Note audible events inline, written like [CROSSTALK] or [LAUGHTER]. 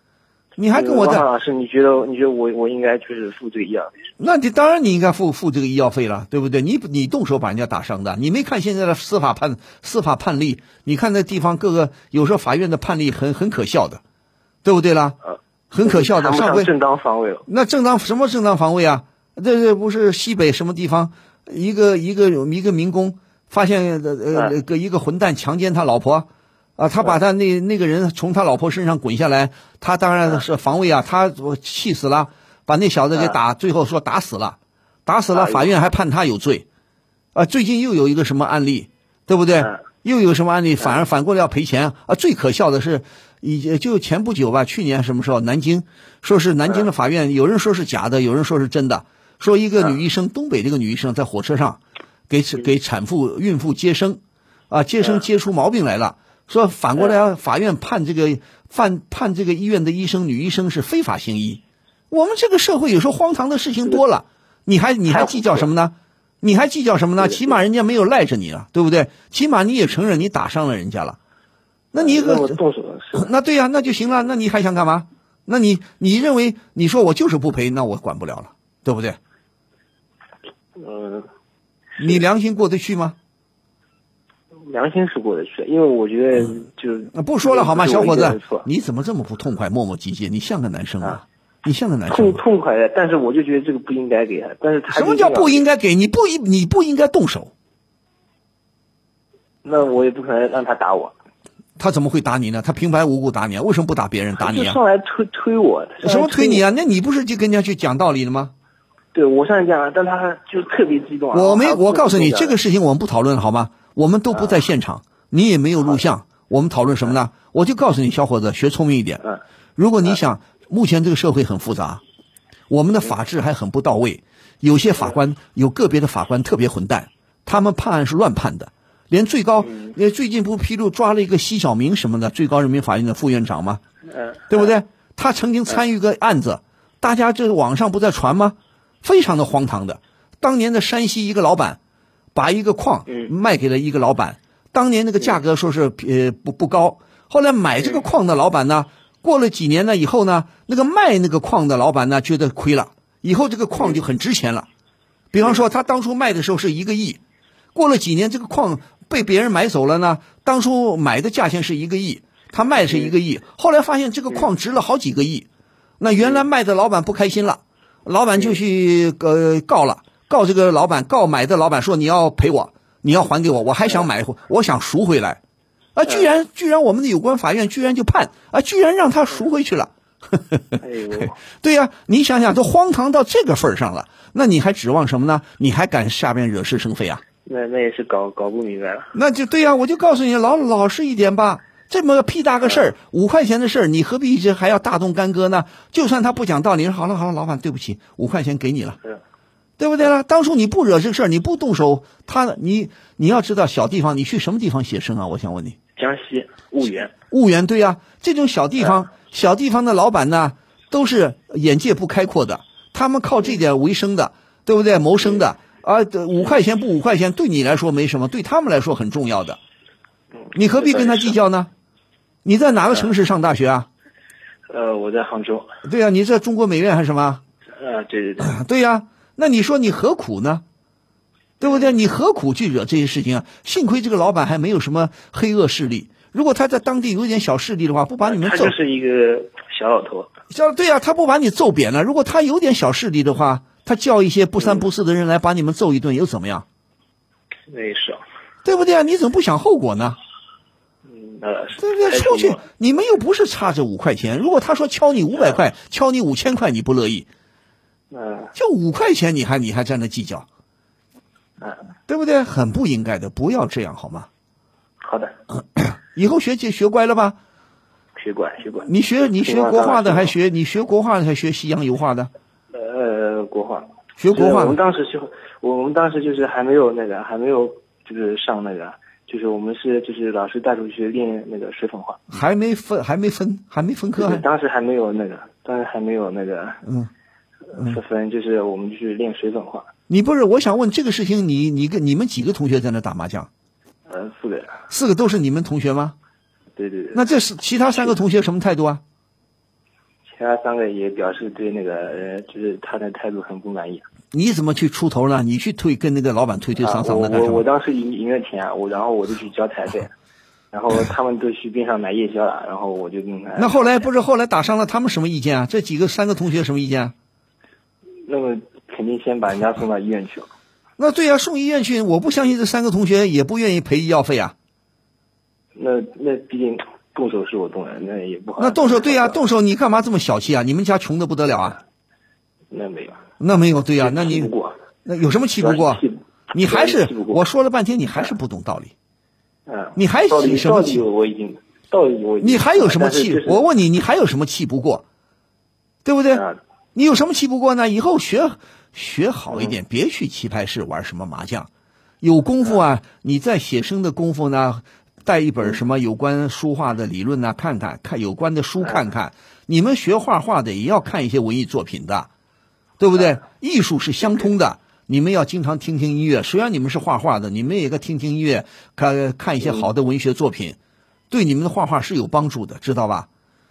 你还跟我王在，老师，你觉得你觉得我我应该就是付这个医药费？那你当然你应该付付这个医药费了，对不对？你你动手把人家打伤的，你没看现在的司法判司法判例？你看那地方各个有时候法院的判例很很可笑的，对不对啦？呃很可笑的，谈不上回上正当防卫了。那正当什么正当防卫啊？这这不是西北什么地方？一个一个有一个民工发现呃呃嗯个一个混蛋强奸他老婆，啊，他把他那那个人从他老婆身上滚下来，他当嗯然是防卫啊，他我气死了，把那小子给打，最后说打死了，打死了，哎呦法院还判他有罪，啊，最近又有一个什么案例，对不对？嗯又有什么案例？反而反过来要赔钱啊！最可笑的是，也就前不久吧，去年什么时候，南京说是南京的法院，有人说是假的，有人说是真的，说一个女医生，东北这个女医生在火车上给给产妇孕妇接生，啊，接生接出毛病来了，说反过来啊，法院判这个判判这个医院的医生女医生是非法行医。我们这个社会有时候荒唐的事情多了，你还你还计较什么呢？你还计较什么呢？对起码人家没有赖着你啊，对不对？起码你也承认你打伤了人家了，那你那我动手了， [LAUGHS] 是的 [CLEARS THROAT] 那对呀、那就行了。那你还想干嘛？那你你认为你说我就是不赔，那我管不了了，对不对？嗯、你良心过得去吗？良心是过得去的，因为我觉得就那嗯啊不说了好吗，不是小嗯我伙一个人子的错，你怎么这么不痛快、磨磨唧唧？你像个男生啊啊，你像个男生痛啊。痛快的，但是我就觉得这个不应该给他，但是他什么就叫硬要不应该给？你不应你不应该动手，那我也不可能让他打我，他怎么会打你呢？他平白无故打你啊？为什么不打别人打就你啊？上来推推我，他上来什么推你我？啊？那你不是就跟人家去讲道理了吗？对我上来讲了，但他就特别激动啊。我没，然后我告诉你，他这个事情我们不讨论好吗？我们都不嗯在现场，你也没有录像，我们讨论什么呢？我就告诉你，小伙子，学聪明一点。嗯如果你想，目前这个社会很复杂，我们的法制还很不到位，有些法官有个别的法官特别混蛋，他们判案是乱判的，连最高，嗯呃，最近不披露抓了一个奚晓明什么的，最高人民法院的副院长吗？嗯，对不对？他曾经参与个案子，大家这网上不在传吗？非常的荒唐的。当年的山西一个老板，把一个矿嗯卖给了一个老板，当年那个价格说是呃不不高，后来买这个矿的老板呢，过了几年呢以后呢，那个卖那个矿的老板呢觉得亏了，以后这个矿就很值钱了。比方说他当初卖的时候是一个亿，过了几年，这个矿被别人买走了呢。当初买的价钱是一个亿，他卖的是一个亿，后来发现这个矿值了好几个亿，那原来卖的老板不开心了，老板就去呃告了，告这个老板，告买的老板说你要赔我，你要还给我，我还想买回，我想赎回来，啊，居然居然我们的有关法院居然就判啊，居然让他赎回去了。哎呦， [LAUGHS] 对呀、你想想，都荒唐到这个份儿上了，那你还指望什么呢？你还敢下边惹是生非啊？那那也是搞搞不明白了。那就对呀、我就告诉你，老老实一点吧。这么个屁大个事儿，五块钱的事儿，你何必这还要大动干戈呢？就算他不讲道理，好了好了，老板对不起，五块钱给你了是，对不对啦？当初你不惹这个事儿，你不动手，他你你要知道，小地方你去什么地方写生啊？我想问你，江西婺源，婺源对呀、这种小地方，小地方的老板呢，都是眼界不开阔的，他们靠这点为生的，对不对？谋生的啊，对五块钱不五块钱，对你来说没什么，对他们来说很重要的。你何必跟他计较呢？你在哪个城市上大学啊？呃，我在杭州，对呀、你在中国美院还是什么？呃，对对对， [CLEARS THROAT] 对呀、那你说你何苦呢？对不对？你何苦去惹这些事情啊？幸亏这个老板还没有什么黑恶势力，如果他在当地有一点小势力的话，不把你们他揍就是一个小老头，像对呀、他不把你揍扁了。如果他有点小势力的话，他叫一些不三不四的人来把你们揍一顿，又怎么样？那也是，对不对啊？你怎么不想后果呢？嗯，那倒是对不对？太出幽去默了你们又不是差这五块钱。如果他说敲你五百块，敲你五千块，你不乐意？嗯就五块钱，你还你还在那计较，嗯，对不对？很不应该的，不要这样好吗？好的，以后学姐学乖了吧？学管学管，你学你啊学国画的，还学你学国画的，还学西洋油画的，呃国画。学国是啊画我们的当时就，我们当时就是还没有那个，还没有就是上那个，就是我们是就是老师带出去练那个水粉画，还没分，还没分，还没分科啊就是还，当时还没有那个，当时还没有那个嗯。分分，就是我们去练水粉画，你不是，我想问这个事情你，你跟你们几个同学在那打麻将？呃，四个人，四个都是你们同学吗？对对对，那这是其他三个同学什么态度啊？其他三个也表示对那个呃，就是他的态度很不满意。你怎么去出头呢？你去推跟那个老板推推搡啊搡我的干什我么？我当时赢赢了钱啊，我然后我就去交台费，然后他们都去边上买夜宵了，然后我就跟他那后来不是后来打伤了，他们什么意见啊？这几个三个同学什么意见啊？那么肯定先把人家送到医院去了。那对呀、送医院去，我不相信这三个同学也不愿意赔医药费啊。那那毕竟动手是我动的，那也不好。那动手对 [LAUGHS] 呀、动手你干嘛这么小气啊？你们家穷的不得了啊？那没有。那没有对 [LAUGHS] 呀、那气不你过，那有什么气主要不是过？气不你还主要是 [LAUGHS] 气不过我说了半天，你还是不懂道理。嗯，你还道气理什么道气理我已经道理我已经啊你还有什么 [LAUGHS] 但是气？就是我问你，你还有什么气不过？对不对？啊你有什么气不过呢？以后学学好一点，别去棋牌室玩什么麻将，有功夫啊，你在写生的功夫呢，带一本什么有关书画的理论呐、看看看有关的书看看。你们学画画的也要看一些文艺作品的，对不对？艺术是相通的。你们要经常听听音乐，虽然你们是画画的，你们也该听听音乐，看看一些好的文学作品，对你们的画画是有帮助的，知道吧？